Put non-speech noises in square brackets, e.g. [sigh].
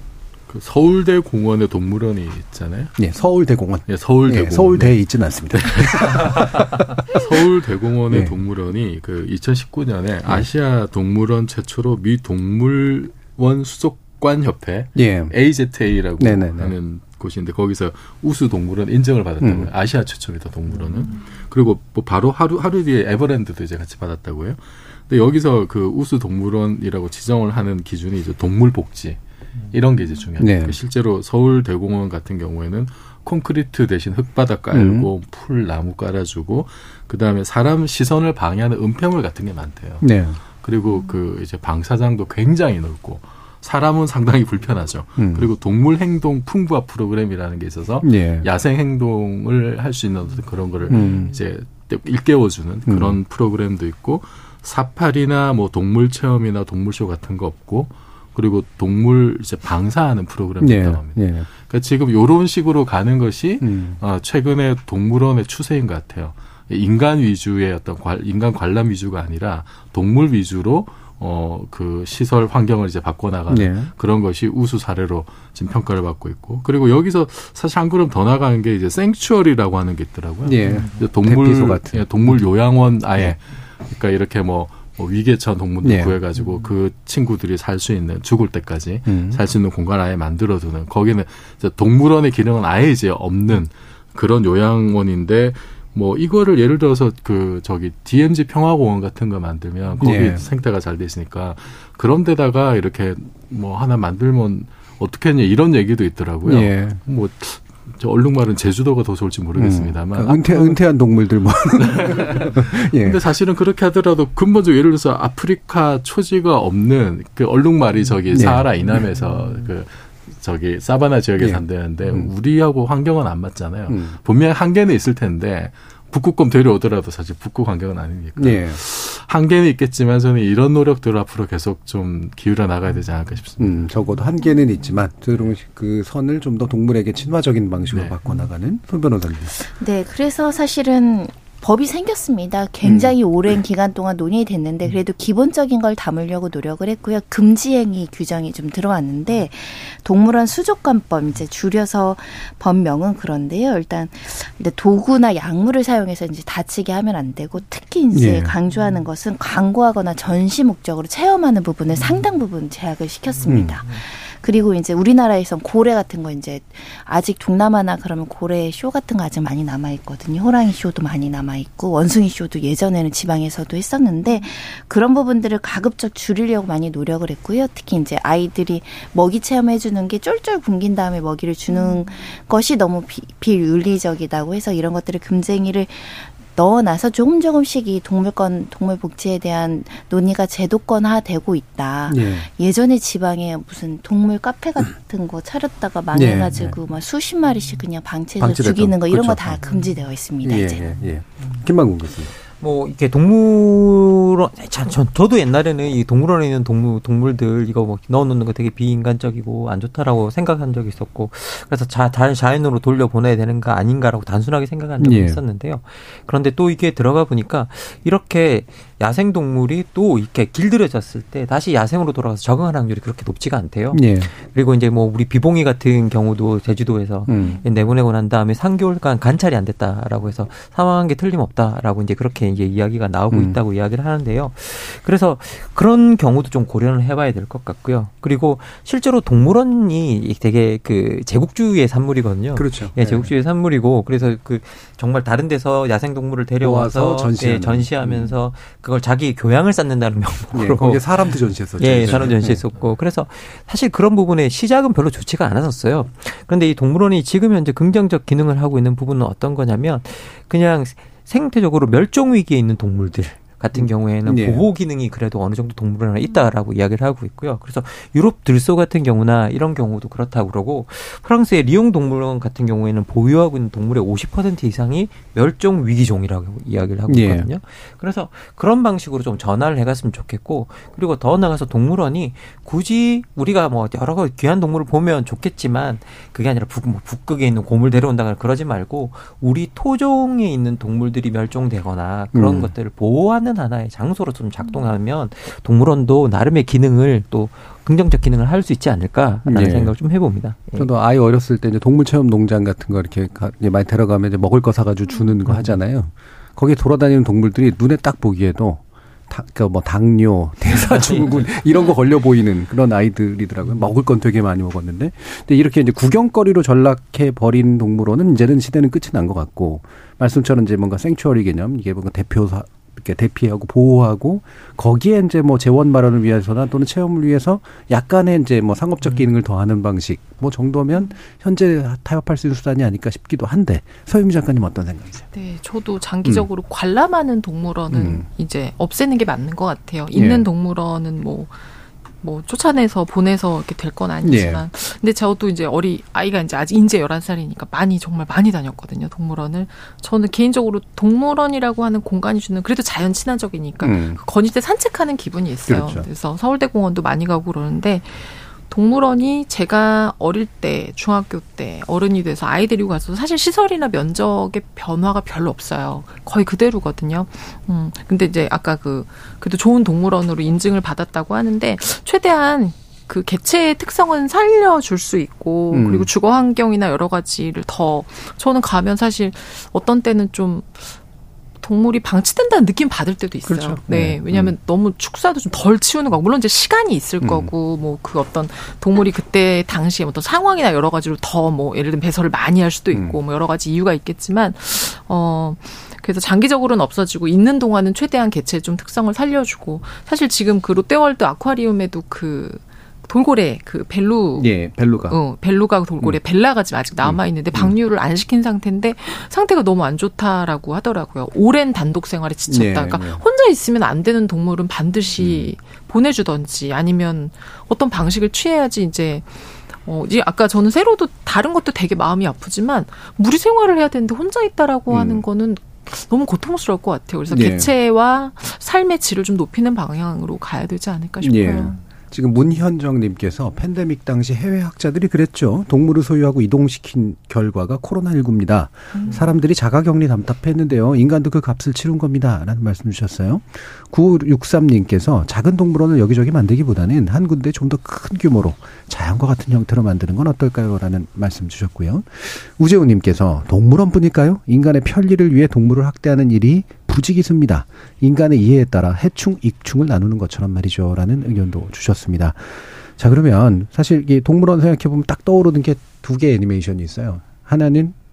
그 서울대 공원에 동물원이 있잖아요. 네, 서울대 공원. 네, 서울대공원. 네, 서울대에 있지는 않습니다. [laughs] 서울대 공원의 네. 동물원이 그 2019년에 아시아 동물원 최초로 미 동물원 수족관 협회 예. AZA라고 네네네. 하는 곳인데 거기서 우수 동물원 인정을 받았다고요. 음. 아시아 최초입니다. 동물원은. 음. 그리고 뭐 바로 하루 하루 뒤에 에버랜드도 이제 같이 받았다고요. 근데 여기서 그 우수 동물원이라고 지정을 하는 기준이 이제 동물 복지. 이런 게 이제 중요합니다. 네. 실제로 서울 대공원 같은 경우에는 콘크리트 대신 흙바닥 깔고 음. 풀 나무 깔아주고 그 다음에 사람 시선을 방해하는 은폐물 같은 게 많대요. 네. 그리고 그 이제 방사장도 굉장히 넓고 사람은 상당히 불편하죠. 음. 그리고 동물 행동 풍부화 프로그램이라는 게 있어서 예. 야생 행동을 할 수 있는 그런 거를 음. 이제 일깨워주는 그런 음. 프로그램도 있고 사파리나 뭐 동물 체험이나 동물쇼 같은 거 없고 그리고 동물 이제 방사하는 프로그램도 예. 있다고 합니다. 예. 그러니까 지금 요런 식으로 가는 것이 음. 어, 최근에 동물원의 추세인 것 같아요. 인간 위주의 어떤 관, 인간 관람 위주가 아니라 동물 위주로 어, 그 시설 환경을 이제 바꿔나가는 네. 그런 것이 우수 사례로 지금 평가를 받고 있고 그리고 여기서 사실 한 걸음 더 나가는 게 이제 생츄어리라고 하는 게 있더라고요. 네. 동물 같은. 예, 동물 요양원 아예 네. 그러니까 이렇게 뭐, 뭐 위계천 동물도 네. 구해가지고 그 친구들이 살 수 있는 죽을 때까지 음. 살수 있는 공간 아예 만들어두는 거기는 동물원의 기능은 아예 이제 없는 그런 요양원인데 뭐 이거를 예를 들어서 그 저기 DMZ 평화공원 같은 거 만들면 거기 네. 생태가 잘 돼 있으니까 그런 데다가 이렇게 뭐 하나 만들면 어떻게 했냐 이런 얘기도 있더라고요. 네. 뭐. 저 얼룩말은 제주도가 더 좋을지 모르겠습니다만 음, 그러니까 은퇴 은퇴한 동물들 뭐. [laughs] 예. 근데 사실은 그렇게 하더라도 근본적으로 예를 들어서 아프리카 초지가 없는 그 얼룩말이 저기 네. 사하라 이남에서 그 저기 사바나 지역에 예. 산다는데 음. 우리하고 환경은 안 맞잖아요. 음. 분명히 한계는 있을 텐데 북극곰 데려오더라도 사실 북극 환경은 아니니까. 예. 한계는 있겠지만 저는 이런 노력들을 앞으로 계속 좀 기울여 나가야 되지 않을까 싶습니다. 음, 적어도 한계는 있지만 그 선을 좀 더 동물에게 친화적인 방식으로 네. 바꿔 나가는 손 변호사님. 네, 그래서 사실은 법이 생겼습니다. 굉장히 음. 오랜 기간 동안 논의됐는데 음. 그래도 기본적인 걸 담으려고 노력을 했고요. 금지행위 규정이 좀 들어왔는데 동물원 수족관법 이제 줄여서 법명은 그런데요. 일단 도구나 약물을 사용해서 이제 다치게 하면 안 되고 특히 이제 예. 강조하는 것은 광고하거나 전시 목적으로 체험하는 부분을 상당 부분 제약을 시켰습니다. 음. 그리고 이제 우리나라에선 고래 같은 거 이제 아직 동남아나 그러면 고래 쇼 같은 거 아직 많이 남아 있거든요. 호랑이 쇼도 많이 남아 있고 원숭이 쇼도 예전에는 지방에서도 했었는데 그런 부분들을 가급적 줄이려고 많이 노력을 했고요. 특히 이제 아이들이 먹이 체험해 주는 게 쫄쫄 굶긴 다음에 먹이를 주는 음. 것이 너무 비, 비윤리적이다고 해서 이런 것들을 금쟁이를 넣어놔서 조금 조금씩 이 동물권 동물 복지에 대한 논의가 제도권화되고 있다. 예. 전에 지방에 무슨 동물 카페 같은 거 차렸다가 망해가지고 예. 막 수십 마리씩 그냥 방치해서 죽이는 거 이런 그렇죠. 거다 금지되어 있습니다. 예. 이제. 예. 예. 김만국 교수님. 뭐 이렇게 동물원 참 저, 저도 옛날에는 이 동물원에 있는 동물 동물들 이거 뭐 넣어놓는 거 되게 비인간적이고 안 좋다라고 생각한 적이 있었고 그래서 자 다른 자연으로 돌려 보내야 되는 거 아닌가라고 단순하게 생각한 적이 예. 있었는데요. 그런데 또 이게 들어가 보니까 이렇게 야생 동물이 또 이렇게 길들여졌을 때 다시 야생으로 돌아가서 적응하는 확률이 그렇게 높지가 않대요. 예. 그리고 이제 뭐 우리 비봉이 같은 경우도 제주도에서 음. 내보내고 난 다음에 3개월간 관찰이 안 됐다라고 해서 사망한 게 틀림없다라고 이제 그렇게 이제 이야기가 나오고 음. 있다고 이야기를 하는데요. 그래서 그런 경우도 좀 고려를 해봐야 될 것 같고요. 그리고 실제로 동물원이 되게 그 제국주의의 산물이거든요. 그렇죠. 예, 제국주의의 산물이고 그래서 그 정말 다른 데서 야생 동물을 데려와서 전시하는. 예, 전시하면서 음. 그걸 자기 교양을 쌓는다는 명목으로. 예, 거기에 사람도 전시했었죠. 예, 사람 전시했었고. 그래서 사실 그런 부분에 시작은 별로 좋지가 않았었어요. 그런데 이 동물원이 지금 현재 긍정적 기능을 하고 있는 부분은 어떤 거냐면 그냥 생태적으로 멸종 위기에 있는 동물들 같은 경우에는 네. 보호 기능이 그래도 어느 정도 동물원에 있다라고 이야기를 하고 있고요. 그래서 유럽 들소 같은 경우나 이런 경우도 그렇다고 그러고 프랑스의 리옹 동물원 같은 경우에는 보유하고 있는 동물의 50% 이상이 멸종 위기종이라고 이야기를 하고 네. 있거든요. 네. 그래서 그런 방식으로 좀 전환을 해갔으면 좋겠고 그리고 더 나가서 동물원이 굳이 우리가 뭐 여러 가지 귀한 동물을 보면 좋겠지만 그게 아니라 북, 뭐 북극에 있는 곰을 데려온다거나 그러지 말고 우리 토종에 있는 동물들이 멸종되거나 그런 음. 것들을 보호하는 하는 하나의 장소로 좀 작동하면 동물원도 나름의 기능을 또 긍정적 기능을 할 수 있지 않을까라는 예. 생각을 좀 해봅니다. 예. 저도 아이 어렸을 때 이제 동물 체험 농장 같은 거 이렇게 많이 데려가면 이제 먹을 거 사가지고 주는 거 음. 하잖아요. 거기에 돌아다니는 동물들이 눈에 딱 보기에도 그뭐 당뇨, 대사증후군 [laughs] 이런 거 걸려 보이는 그런 아이들이더라고요. 먹을 건 되게 많이 먹었는데, 근데 이렇게 이제 구경거리로 전락해 버린 동물원은 이제는 시대는 끝이 난 것 같고 말씀처럼 이제 뭔가 생츄어리 개념 이게 뭔가 대표 이렇게 대피하고 보호하고 거기에 이제 뭐 재원 마련을 위해서나 또는 체험을 위해서 약간의 이제 뭐 상업적 음. 기능을 더하는 방식 뭐 정도면 현재 타협할 수 있는 수단이 아닐까 싶기도 한데 서유미 작가님 어떤 생각이세요? 네, 저도 장기적으로 음. 관람하는 동물원은 음. 이제 없애는 게 맞는 것 같아요. 있는 예. 동물원은 뭐 뭐 쫓아내서 보내서 이렇게 될 건 아니지만 예. 근데 저도 이제 어리 아이가 이제 아직 인제 열한 살이니까 많이 정말 많이 다녔거든요 동물원을 저는 개인적으로 동물원이라고 하는 공간이 주는 그래도 자연 친화적이니까 음. 그 건의 때 산책하는 기분이 있어요 그렇죠. 그래서 서울대 공원도 많이 가고 그러는데 동물원이 제가 어릴 때 중학교 때 어른이 돼서 아이 데리고 가서 사실 시설이나 면적의 변화가 별로 없어요. 거의 그대로거든요. 음 근데 이제 아까 그 그래도 좋은 동물원으로 인증을 받았다고 하는데 최대한 그 개체의 특성은 살려줄 수 있고 음. 그리고 주거 환경이나 여러 가지를 더 저는 가면 사실 어떤 때는 좀 동물이 방치된다는 느낌 받을 때도 있어요. 그렇죠. 네. 네. 왜냐하면 음. 너무 축사도 좀 덜 치우는 거고 물론 이제 시간이 있을 음. 거고 뭐 그 어떤 동물이 그때 당시에 어떤 상황이나 여러 가지로 더 뭐 예를 들면 배설을 많이 할 수도 있고 음. 뭐 여러 가지 이유가 있겠지만 어 그래서 장기적으로는 없어지고 있는 동안은 최대한 개체의 좀 특성을 살려주고 사실 지금 그 롯데월드 아쿠아리움에도 그 돌고래 그 벨루 예 벨루가 어 벨루가 돌고래 음. 벨라가 지금 아직 남아 있는데 음. 방류를 안 시킨 상태인데 상태가 너무 안 좋다라고 하더라고요. 오랜 단독 생활에 지쳤다. 네, 그러니까 네. 혼자 있으면 안 되는 동물은 반드시 음. 보내주던지 아니면 어떤 방식을 취해야지 이제 어, 이제 아까 저는 새로도 다른 것도 되게 마음이 아프지만 무리 생활을 해야 되는데 혼자 있다라고 음. 하는 거는 너무 고통스러울 것 같아요. 그래서 예. 개체와 삶의 질을 좀 높이는 방향으로 가야 되지 않을까 싶어요. 예. 지금 문현정님께서 팬데믹 당시 해외 학자들이 그랬죠. 동물을 소유하고 이동시킨 결과가 코로나19입니다. 음. 사람들이 자가격리 답답했는데요. 인간도 그 값을 치른 겁니다. 라는 말씀 주셨어요. 963님께서 작은 동물원을 여기저기 만들기보다는 한 군데 좀 더 큰 규모로 자연과 같은 형태로 만드는 건 어떨까요? 라는 말씀 주셨고요. 우재우님께서 동물원뿐일까요? 인간의 편리를 위해 동물을 학대하는 일이 부지기수입니다. 인간의 이해에 따라 해충, 익충을 나누는 것처럼 말이죠. 라는 의견도 주셨습니다. 자, 그러면 사실 이 동물원 생각해보면 딱 떠오르는 게 두 개의 애니메이션이 있어요. 하나는